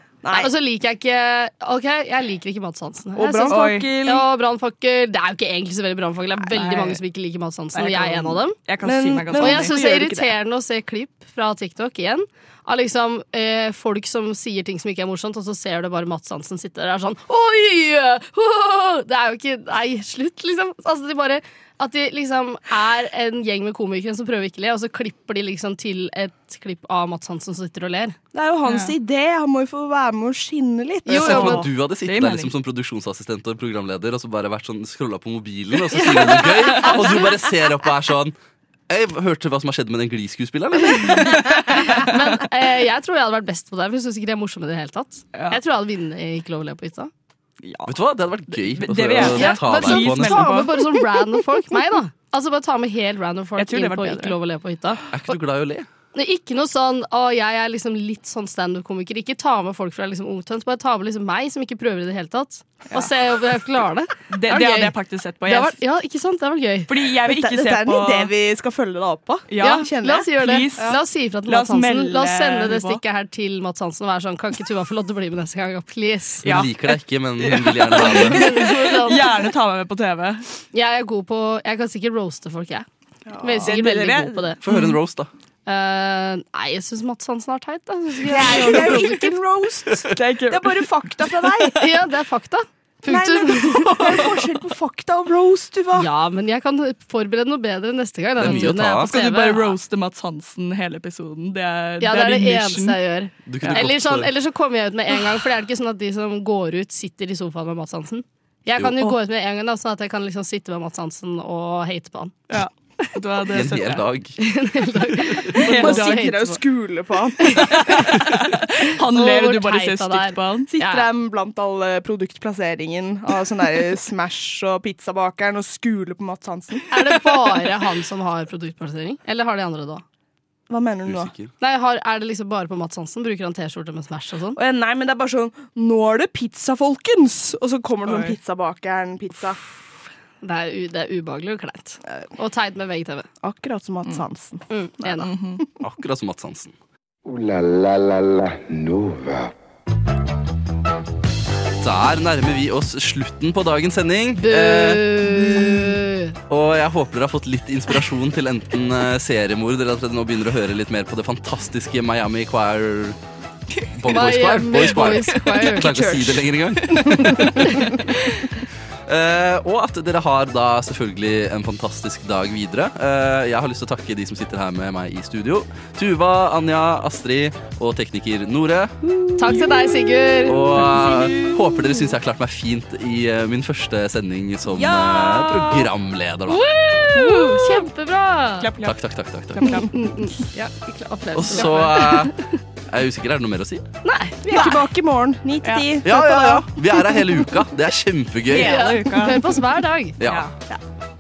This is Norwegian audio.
Nei. altså, Og så liker jeg ikke Ok, jeg liker ikke Mads Hansen. Og Jeg synes- brannfakkel. Ja, og brannfakkel. Det er jo ikke egentlig så veldig brannfakkel. Det er veldig Nei. mange som ikke liker Mads Hansen, Nei, og jeg jeg er en kan- av dem. jeg kan si meg og ganske enig. jeg syns Hvorfor det gjør er du ikke det? irriterende å se klipp fra TikTok igjen av liksom eh, folk som sier ting som ikke er morsomt, og så ser du bare Mads Hansen sitte der og er sånn Oi! Ho! Det er jo ikke Nei, slutt, liksom. Altså, de bare at de liksom er en gjeng med komikere som prøver ikke å le, og så klipper de liksom til et klipp av Mads Hansen som sitter og ler. Det er jo hans idé. Han må jo få være med og skinne litt. Jeg ser for meg at du hadde Det sittet mener der liksom som produksjonsassistent og programleder og så bare vært sånn scrolla på mobilen, og så sier du noe gøy, og du bare ser opp og er sånn jeg hørte hva som har skjedd med den gliskuespilleren. eller?» Men eh, jeg tror jeg hadde vært best på det, for jeg syns ikke de er morsomme i det hele tatt. Jeg tror jeg hadde vunnet i Ikke lov å le på hytta. Vet du hva, Det hadde vært gøy. å det vil jeg få si. ta Bare deg sånn- på Ta nesten. med bare sånn random folk. Meg, da. Altså Bare ta med helt random folk Jeg tror inn det på hadde vært Ikke lov å le på hytta. Er ikke du glad i å le? Det er Ikke noe sånn å, jeg er liksom litt sånn standup-komiker. Ikke ta med folk fra liksom Ungtønt, bare ta med liksom meg, som ikke prøver i det hele tatt. Og se om jeg klarer det. Det, er det gøy. hadde jeg faktisk sett på. Det Jeg, har vært, ja, ikke sant? Det hadde vært gøy. fordi jeg vil Dette, ikke dette se er en på idé vi skal følge deg opp på. Ja, kjenner la oss jeg. gjøre det. Please. La oss si ifra til La Mats oss Hansen. melde La oss sende det på. stikket her til Mats Hansen og være sånn Kan ikke Tuva få lov til å bli med neste gang? Please. Sånn. Hun liker deg ikke, men hun vil gjerne være med. Gjerne ta meg med på TV. Jeg er god på Jeg kan sikkert roaste folk, jeg. Men jeg er Det- sikkert det- veldig det- god på det. Få høre en roast, da. Eh, nei, jeg syns Mats Hansen er teit. Da. Jeg synes Det er ikke jo- det det er er noe jo ikke en roast. Det er bare fakta fra deg. problem. Ja, det er fakta. Nei, men Punktum. det er forskjell på fakta og roast, du hva. Ja, men jeg kan forberede noe bedre neste gang. da, Det er vet mye å når jeg ta er av. på Skal du TV. bare roaste Mats Hansen hele episoden? Det er, Ja, det er din det mission. eneste jeg gjør. Du kunne Eller, gått sånn, for- eller så kommer jeg ut med en gang, for det er ikke sånn at de som går ut, sitter i sofaen med Mats Hansen. Jeg kan jo, Jo. gå ut med en gang, da, sånn at jeg kan liksom sitte med Mats Hansen og hate på han. Ja. Du hadde I en sett hel det. dag. Hele Man dag. sitter der og skuler på han. Han Å, ler, hvor og du bare teit ser han er. stygt på han. Sitter der blant all eh, produktplasseringen av sånn der Smash og pizzabakeren og skuler på Mats Hansen. Er det bare han som har produktplassering, eller har de andre det òg? Hva mener du nå? Usikker. Nei, har, er det liksom bare på Mats Hansen? Bruker han T-skjorte med Smash og sånn? Og jeg, nei, men det er bare sånn Nå er det pizza, folkens! Og så kommer det sånn Oi. pizzabakeren, pizza. Det er, u, det er ubehagelig og kleint. Og teit med VGTV. Akkurat som Mats Hansen. Mm, enig. Mhm. Akkurat som Mats Hansen. Ooh la la la la Nova. Der nærmer vi oss slutten på dagens sending. Eh, Buh. Og jeg håper dere har fått litt inspirasjon til enten eh, seriemord eller at dere nå begynner å høre litt mer på det fantastiske Miami Choir Bo- Boys Choir. Miami Boys Choir. Boys Choir. Jeg klarer ikke å si det lenger engang. Eh, og at dere har da selvfølgelig en fantastisk dag videre. Eh, jeg har lyst til å takke de som sitter her med meg i studio. Tuva, Anja, Astrid og tekniker Nore. Takk til deg, Sigurd. Og eh, håper dere syns jeg har klart meg fint i eh, min første sending som eh, programleder. Da. Woo! Kjempebra! Klapp, klapp, Takk, takk, takk. takk, klapp, takk. klapp. Ja, kla- applaus. Og så eh, Jeg er usikker, er det noe mer å si? Nei. Vi er tilbake i morgen. 9 til 10. Ja, ja, ja. Vi er her hele uka. Det er kjempegøy. Hele uka. Hør på oss hver dag. Ja.